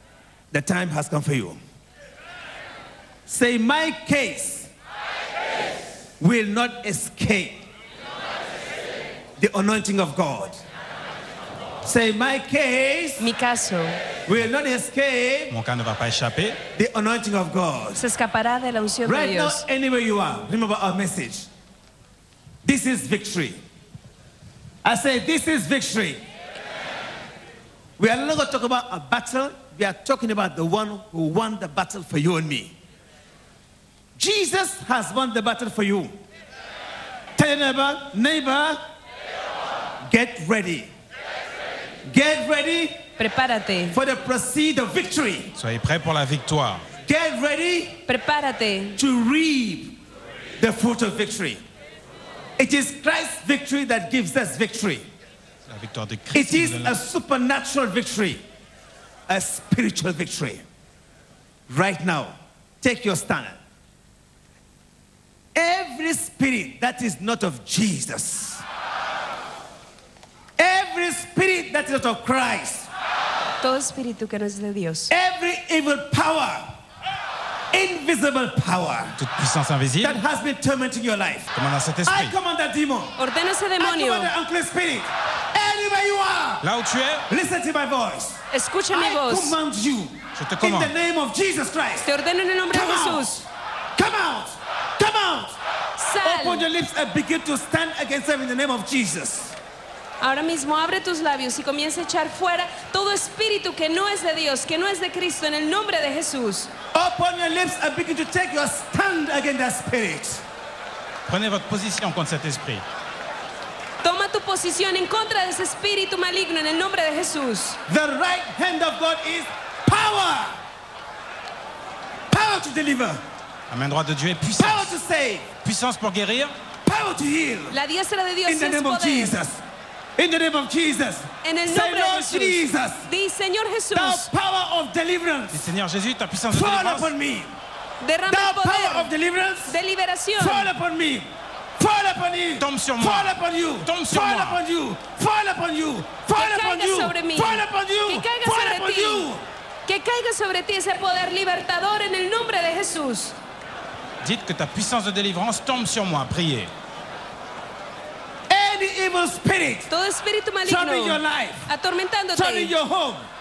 The time has come for you. Say, my case, will not escape the anointing of God. Say, my case Mi caso will not escape Mon cas ne va pas échapper. the anointing of God. se escapará de la unción de Right now, Dios. anywhere you are, remember our message. This is victory. I say, this is victory. We are not going to talk about a battle. We are talking about the one who won the battle for you and me. Jesus has won the battle for you. Tell your neighbor, neighbor, get ready. Get ready Prepárate, for the proceed of victory. Soyez prêts pour la victoire. Get ready prepárate. to reap the fruit of victory. It is Christ's victory that gives us victory. La victoire de Christ. It qui is nous donne a supernatural victory, a spiritual victory. Right now, take your stand. Every spirit that is not of Jesus, every spirit that is not of Christ, Todo espíritu que no es de Dios, every evil power, invisible power toute puissance that invisible. has been tormenting your life, Commande à cet I esprit. command that demon. ordena ese I demonio. command that unclean spirit. Anywhere you are, Là où tu es, listen to my voice. Escucha mi I voz. command you Je te in commande. the name of Jesus Christ. Te ordeno en el nombre de Come out. Jesús. Come out. Come out. Open your Sal. lips and begin to stand against them in the name of Jesus. Ahora mismo abre tus labios y comienza a echar fuera todo espíritu que no es de Dios, que no es de Cristo, en el nombre de Jesús. Open your lips and begin to take your stand against that spirit. prenez votre position contre cet esprit. Toma tu posición en contra de ese espíritu maligno en el nombre de Jesús. The right hand of God is power. Power to deliver, La main droite de Dieu est power puissance. to save, Puissance pour guérir. power to heal. La diestra de Dios In the es name of poder. Jesus. In the name of Jesus. En el Say, nombre de Lord Jesús. Jesus, Di, Señor thou Jesús, power of deliverance, Dis, Seigneur Jésus, ta puissance de fall délivrance. upon me. derrama Thou el power of poder deliverance, de liberación. fall upon me. Fall upon you. Tombe sur moi. Fall upon you. Tombe sur fall moi. upon you. Fall upon you. Fall Que upon caiga you. sobre mí. Fall upon you. Que caiga Fall sobre upon ti. you. Que caiga sobre ti ese poder libertador en el nombre de Jesús. Dites que ta puissance de délivrance tombe sur moi. Priez. Any evil spirit Todo espíritu Trouble your maligno life. troubling atormentándote, your home,